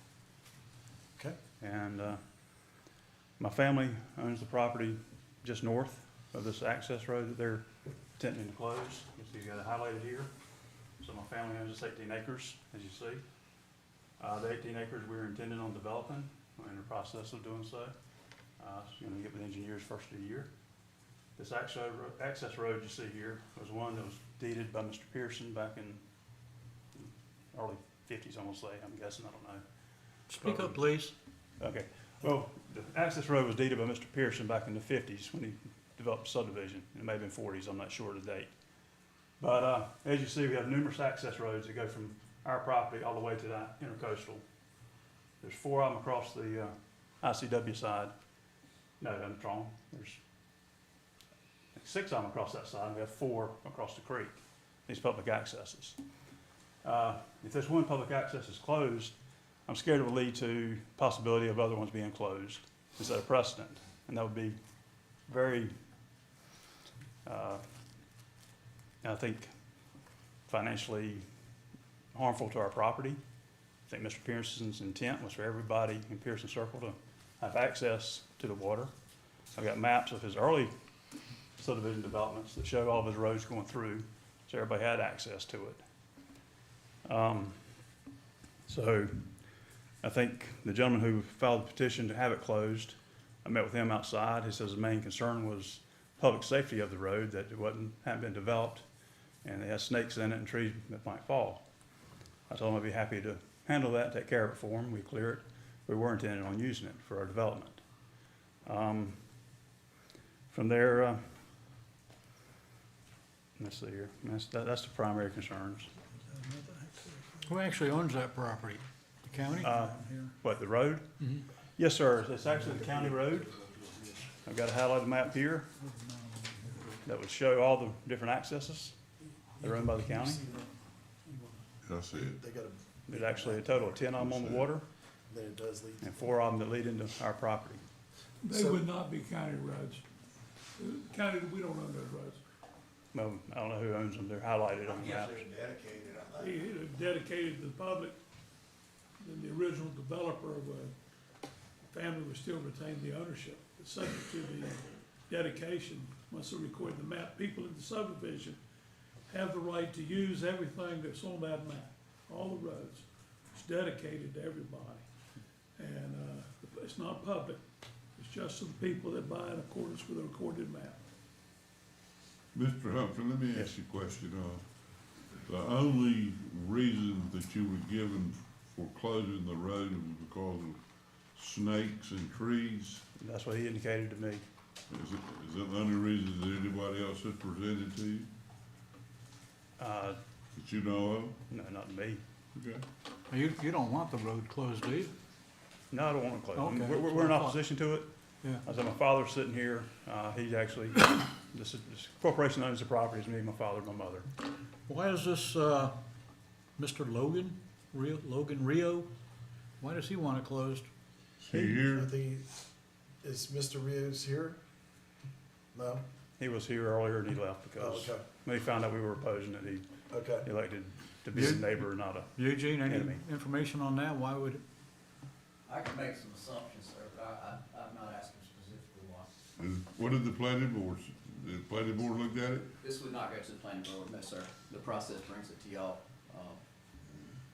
Okay. And, uh, my family owns the property just north of this access road that they're intending to close. You see, you got it highlighted here. So my family owns this eighteen acres, as you see. Uh, the eighteen acres we're intending on developing, we're in the process of doing so. Uh, it's gonna get with engineers first of the year. This access, ro- access road you see here was one that was deeded by Mr. Pearson back in early fifties, I'm gonna say, I'm guessing, I don't know. Speak up, please. Okay, well, the access road was deeded by Mr. Pearson back in the fifties when he developed subdivision. It may have been forties, I'm not sure of the date. But, uh, as you see, we have numerous access roads that go from our property all the way to the intercoastal. There's four of them across the, uh, ICW side. No, I'm wrong. There's six of them across that side, and we have four across the creek, these public accesses. Uh, if this one public access is closed, I'm scared it will lead to possibility of other ones being closed instead of precedent. And that would be very, uh, I think financially harmful to our property. I think Mr. Pearson's intent was for everybody in Pearson Circle to have access to the water. I've got maps of his early subdivision developments that show all of his roads going through, so everybody had access to it. Um, so I think the gentleman who filed the petition to have it closed, I met with him outside. He says the main concern was public safety of the road, that it wasn't, hadn't been developed, and it has snakes in it and trees that might fall. I told him I'd be happy to handle that, take care of it for him, we clear it. We were intending on using it for our development. Um, From there, uh, let's see here, that's, that- that's the primary concerns. Who actually owns that property? The county? Uh, What, the road? Mhm. Yes, sir, it's actually the county road. I've got a highlighted map here that would show all the different accesses. They're owned by the county. I see it. They got a, There's actually a total of ten of them on the water then it does lead. and four of them that lead into our property. They So- would not be county roads. County, we don't own those roads. Well, I don't know who owns them, they're highlighted on the map. dedicated, I They either dedicated to the public, then the original developer of a family would still retain the ownership. It's Subject to the dedication, once they record the map, people in the subdivision have the right to use everything that's on that map, all the roads. It's dedicated to everybody. And, uh, it's not public, it's just some people that buy in accordance with the recorded map. Mr. Humphrey, let me ask you a question. Uh, the only reason that you were given for closing the road was because of snakes and trees? That's what he indicated to me. Is it, is that the only reason that anybody else has presented to you, Uh, that you know of? no, not me. Okay. You, you don't want the road closed, do you? No, I don't want to close them. Okay. We're, we're- we're in opposition to it. Yeah. I said, my father's sitting here, uh, he's actually, this is, this corporation owns the property, it's me, my father, and my mother. Why is this, uh, Mr. Logan, Rio, Logan Rio? Why does he want it closed? Is he here? think, is Mr. Rios here? No? He was here earlier and he left Oh, because okay, when he found out we were opposing it, he okay. elected to be a neighbor, not a, Eugene, any Enemy. information on that? Why would, I can make some assumptions, sir, but I, I, I'm not asking specifically why. Is- What did the planning board, s- did the planning board look at it? This would not go to the planning board, no, sir. The process brings it to y'all. Um,